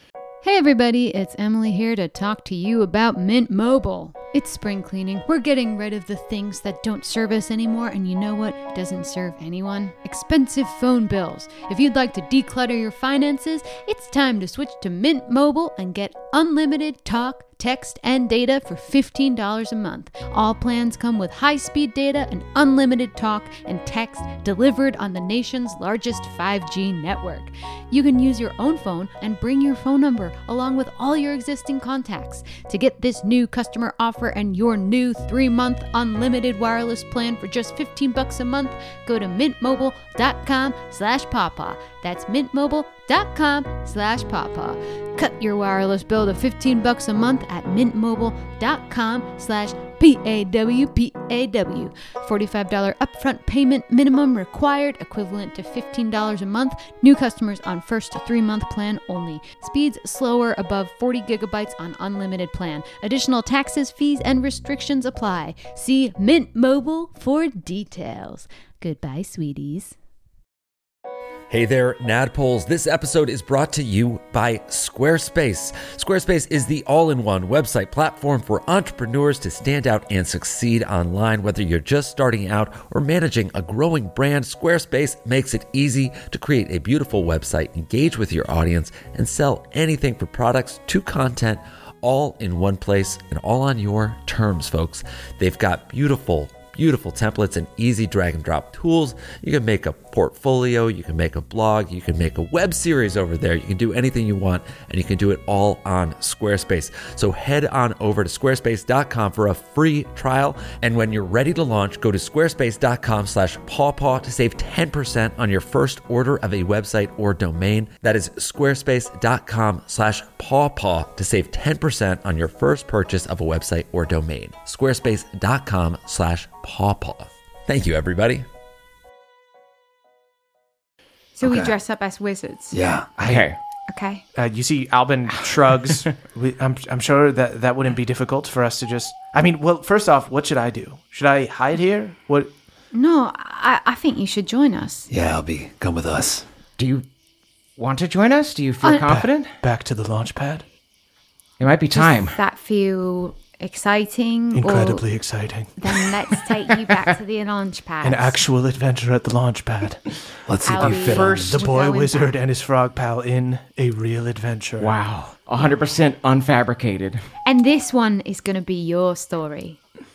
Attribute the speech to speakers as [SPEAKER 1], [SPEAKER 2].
[SPEAKER 1] Hey everybody, it's Emily here to talk to you about Mint Mobile. It's spring cleaning. We're getting rid of the things that don't serve us anymore, and you know what doesn't serve anyone? Expensive phone bills. If you'd like to declutter your finances, it's time to switch to Mint Mobile and get unlimited talk, text, and data for $15 a month. All plans come with high speed data and unlimited talk and text delivered on the nation's largest 5G network. You can use your own phone and bring your phone number along with all your existing contacts. To get this new customer offer and your new 3-month unlimited wireless plan for just 15 bucks a month, go to mintmobile.com/pawpaw. That's mintmobile.com/pawpaw. Cut your wireless bill to 15 bucks a month at mintmobile.com/pawpaw. PAW PAW. $45 upfront payment minimum required, equivalent to $15 a month. New customers on first three month plan only. Speeds slower above 40 gigabytes on unlimited plan. Additional taxes, fees, and restrictions apply. See Mint Mobile for details. Goodbye, sweeties.
[SPEAKER 2] Hey there, Nadpoles. This episode is brought to you by Squarespace. Squarespace is the all in one website platform for entrepreneurs to stand out and succeed online. Whether you're just starting out or managing a growing brand, Squarespace makes it easy to create a beautiful website, engage with your audience, and sell anything from products to content all in one place and all on your terms, folks. They've got beautiful beautiful templates and easy drag and drop tools. You can make a portfolio, you can make a blog, you can make a web series over there. You can do anything you want, and you can do it all on Squarespace. So head on over to squarespace.com for a free trial. And when you're ready to launch, go to squarespace.com slash pawpaw to save 10% on your first order of a website or domain. That is squarespace.com slash pawpaw to save 10% on your first purchase of a website or domain. Squarespace.com slash pawpaw. Thank you, everybody.
[SPEAKER 1] So we
[SPEAKER 3] Okay.
[SPEAKER 1] dress up as wizards.
[SPEAKER 3] Okay.
[SPEAKER 1] Okay.
[SPEAKER 3] Uh, you see, Albin shrugs. we, I'm, I'm sure that that wouldn't be difficult for us to just. I mean, well, first off, what should I do? Should I hide here? What?
[SPEAKER 1] No, I, I think you should join us.
[SPEAKER 4] Yeah, Albie, come with us.
[SPEAKER 5] Do you want to join us? Do you feel
[SPEAKER 1] I-
[SPEAKER 5] confident?
[SPEAKER 3] Back to the launch pad.
[SPEAKER 5] It might be time.
[SPEAKER 1] Does that feel exciting? or-
[SPEAKER 3] Incredibly exciting.
[SPEAKER 1] Then let's take you back to the launch pad.
[SPEAKER 3] An actual adventure at the launch pad.
[SPEAKER 4] Let's
[SPEAKER 1] see if you Albie. fit on
[SPEAKER 3] First, the
[SPEAKER 1] it.
[SPEAKER 3] boy
[SPEAKER 1] Going
[SPEAKER 3] wizard and his frog pal in a real adventure.
[SPEAKER 5] Wow. 100% unfabricated.
[SPEAKER 1] and this one is going to be your story.